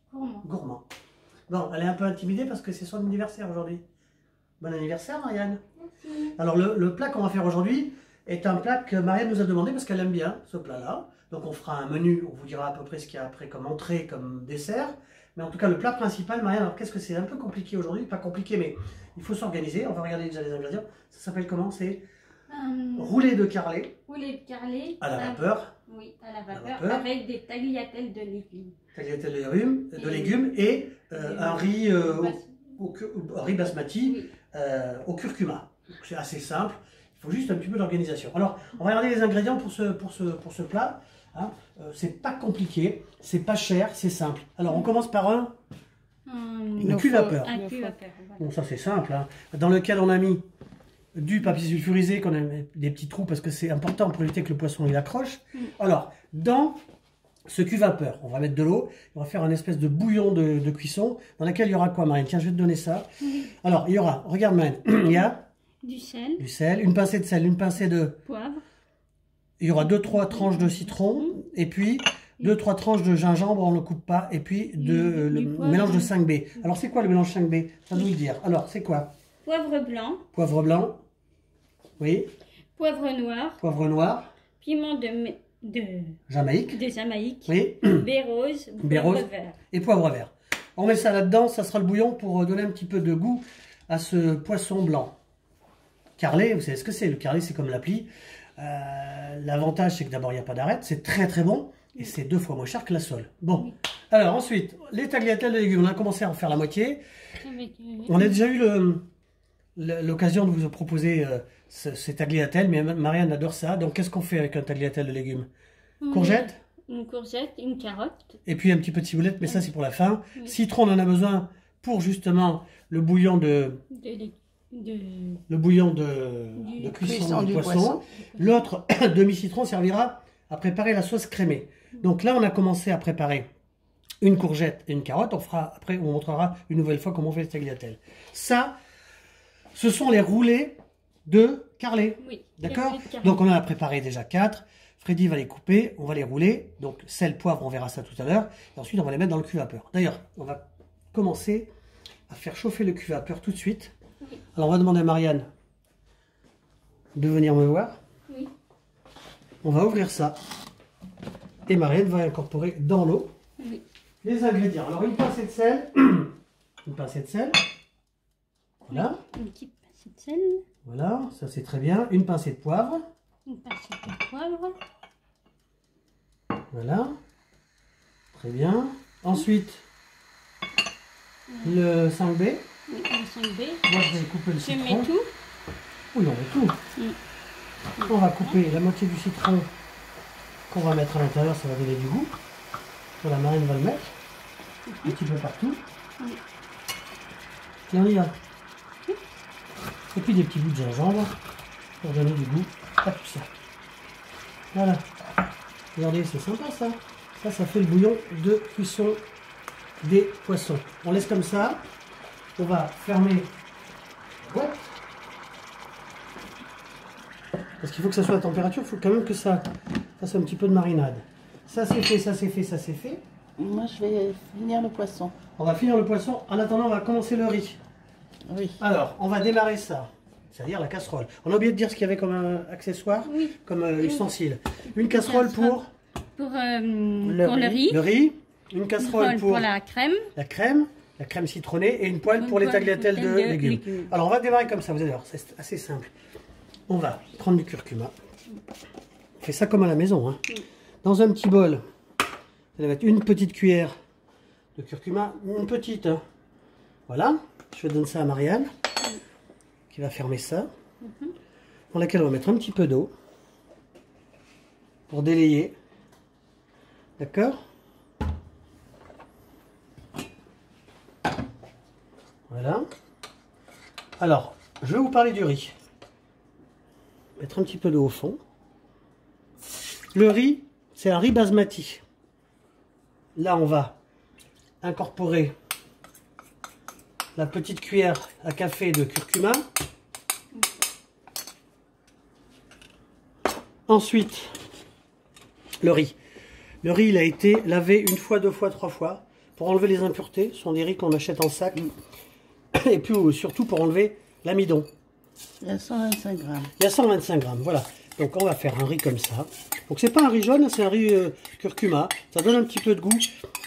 Gourmand. gourmands. Bon, elle est un peu intimidée parce que c'est son anniversaire aujourd'hui. Bon anniversaire Marianne. Alors le, le plat qu'on va faire aujourd'hui est un plat que Marianne nous a demandé parce qu'elle aime bien ce plat-là. Donc on fera un menu, on vous dira à peu près ce qu'il y a après comme entrée, comme dessert. Mais en tout cas le plat principal, Marianne, alors qu'est-ce que c'est? Un peu compliqué aujourd'hui Pas compliqué mais il faut s'organiser. On va regarder déjà les ingrédients. Ça s'appelle comment? C'est Un roulé de carlet poulet de carlet. à la avec- vapeur, Oui, à la la vapeur, avec des tagliatelles de légumes. tagliatelle de légumes, de Et- légumes et euh, un riz, euh, au- au basmati Oui. euh, au curcuma. C'est assez simple. Il faut juste un petit peu d'organisation. Alors, on va regarder les ingrédients pour ce, pour ce, pour ce plat. Hein. Euh, c'est pas compliqué, c'est pas cher, c'est simple. Alors, on commence par un, Un, une cuve faut- vapeur. un voilà. Bon, ça c'est simple. hein. Dans lequel on a mis du papier sulfurisé, qu'on a mis des petits trous parce que c'est important pour éviter que le poisson il accroche. Mm. Alors, dans ce cuve vapeur, on va mettre de l'eau, on va faire un espèce de bouillon de, de cuisson dans lequel il y aura quoi, Marine? Tiens, je vais te donner ça. Alors, il y aura, regarde Marine, il y a Du sel, du sel, une pincée de sel, une pincée de... poivre, Il y aura deux trois tranches de citron et puis deux trois tranches de gingembre, on ne le coupe pas, et puis de, euh, le poivre. mélange de 5B. Alors, c'est quoi le mélange 5B Ça nous le dire. Alors, c'est quoi? Poivre blanc, Poivre blanc, oui, poivre noir, poivre noir, piment de, jamaïque, de Jamaïque, oui, baie rose, Baie rose. vert. et poivre vert. On met ça là-dedans, ça sera le bouillon pour euh, donner un petit peu de goût à ce poisson blanc. Carlet, vous savez ce que c'est Le carlet, c'est comme l'appli. Euh, L'avantage, c'est que d'abord, il n'y a pas d'arête, c'est très très bon, et c'est deux fois moins cher que la sole. Bon, alors ensuite, les tagliatelles de légumes, on a commencé à en faire la moitié. On a déjà eu l'occasion de vous proposer euh, ce- ces tagliatelles, mais Marianne adore ça. Donc, qu'est-ce qu'on fait avec un tagliatelle de légumes? Une- Courgette? Une courgette, une carotte, et puis un petit peu de ciboulette, mais ça c'est pour la fin. Oui. Citron, on en a besoin pour justement le bouillon de, de, le bouillon de, cuisson, du poisson. poisson. L'autre demi-citron servira à préparer la sauce crémée. Donc là, on a commencé à préparer une courgette et une carotte. On fera après, on montrera une nouvelle fois comment on fait les tagliatelles. Ça, ce sont les roulés de carlet. oui. D'accord. Donc on en a préparé déjà quatre. Freddy va les couper, on va les rouler. Donc sel, poivre, on verra ça tout à l'heure. Et ensuite, on va les mettre dans le cuve vapeur. D'ailleurs, on va commencer à faire chauffer le cuve vapeur tout de suite. Alors on va demander à Marianne de venir me voir. Oui. On va ouvrir ça. Et Marianne va incorporer dans l'eau Oui. les ingrédients. Alors une pincée de sel. une pincée de sel. Voilà. Une petite pincée de sel, Voilà, ça c'est très bien. Une pincée de poivre. une pincée de poivre, Voilà. Très bien. Ensuite, le 5B. Oui, le 5B. Moi, je vais couper le citron. mets tout. Oui, on met tout. Mm. On va couper la moitié du citron qu'on va mettre à l'intérieur, ça va donner du goût. Sur la marine va le mettre. Un petit peu partout. Mm. Et on y va. Et puis des petits bouts de gingembre pour donner du goût à tout ça. Voilà. Regardez, c'est sympa ça. Ça, ça fait le bouillon de cuisson des poissons. On laisse comme ça. On va fermer la boîte. Parce qu'il faut que ça soit à température, il faut quand même que ça fasse un petit peu de marinade. Ça c'est fait, ça c'est fait, ça c'est fait. Moi, je vais finir le poisson. On va finir le poisson. En attendant, on va commencer le riz. Oui. Alors, on va démarrer ça. C'est-à-dire la casserole. On a oublié de dire ce qu'il y avait comme euh, accessoire, Oui. comme euh, ustensile. Une casserole Casserole. pour Pour, euh, Le pour riz. le riz, une casserole pour, pour la crème. la crème, la crème citronnée et une poêle Une pour les tagliatelles de, de légumes. légumes. Alors, on va démarrer comme ça, vous allez voir, c'est assez simple. On va prendre du curcuma. On fait ça comme à la maison. hein. Dans un petit bol, vous allez mettre une petite cuillère de curcuma, une petite. hein. Voilà, je donne ça à Marianne, qui va fermer ça. Dans laquelle on va mettre un petit peu d'eau pour délayer. D'accord Voilà. Alors, je vais vous parler du riz. mettre un petit peu d'eau au fond. Le riz, c'est un riz basmati. Là, on va incorporer la petite cuillère à café de curcuma. Ensuite, le riz. Le riz, il a été lavé une fois, deux fois, trois fois pour enlever les impuretés. Ce sont des riz qu'on achète en sac. Et puis surtout pour enlever l'amidon. Il y a 125 grammes. Il y a 125 grammes, voilà. Donc on va faire un riz comme ça. Donc c'est pas un riz jaune, c'est un riz euh, curcuma. Ça donne un petit peu de goût.